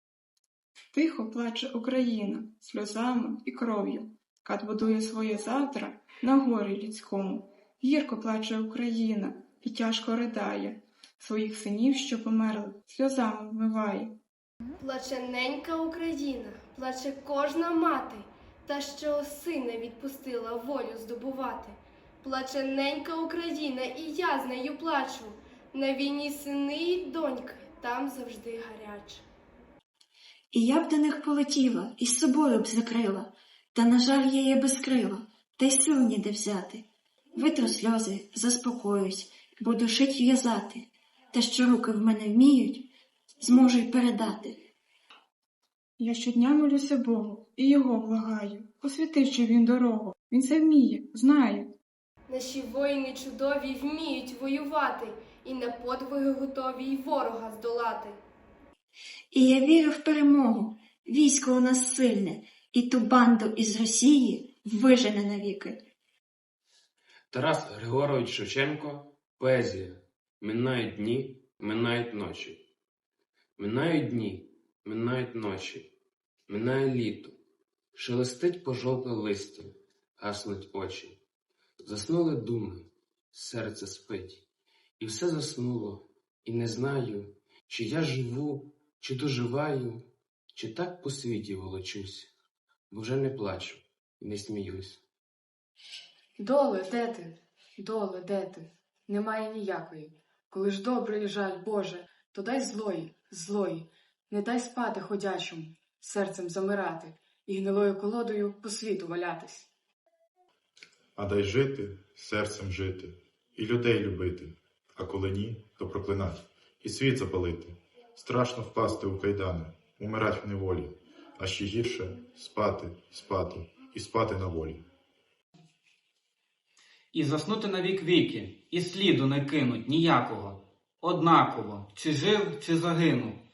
Тихо плаче Україна сльозами і кров'ю. Кат будує своє завтра на горі людському. Гірко плаче Україна і тяжко ридає. Своїх синів, що померли, сльозами вмиває. Плаче ненька Україна, плаче кожна мати, та що сина відпустила волю здобувати. Плаче ненька Україна, і я з нею плачу. На війні сини й доньки, там завжди гаряче. І я б до них полетіла, і з собою б закрила, та, на жаль, я є без крила, та й сил ніде взяти. Витру сльози, заспокоюсь, буду шить в'язати, та що руки в мене вміють, зможу й передати. Я щодня молюся Богу і його благаю. Освітив, що він дорогу. Він це вміє, знає. Наші воїни чудові вміють воювати, і на подвиги готові й ворога здолати. І я вірю в перемогу. Військо у нас сильне, і ту банду із Росії вижене навіки. Тарас Григорович Шевченко Поезія. Минають дні, минають ночі. Минають дні, минають ночі. Минає літо. Шелестить пожовкле листя, гаснуть очі. Заснули думи, серце спить. І все заснуло, і не знаю, чи я живу, чи доживаю, чи так по світі волочусь, бо вже не плачу і не сміюсь. Доле, де ти? Доле, де ти? Немає ніякої. Коли ж доброї жаль, Боже, то дай злої, злої, не дай спати ходячому, серцем замирати і гнилою колодою по світу валятись. А дай жити, серцем жити, і людей любити, а коли ні, то проклинать, і світ запалити. Страшно впасти у кайдани, умирать в неволі, а ще гірше спати, спати і спати на волі. І заснути на вік віки, і сліду не кинуть ніякого. Однаково, чи жив, чи загинув.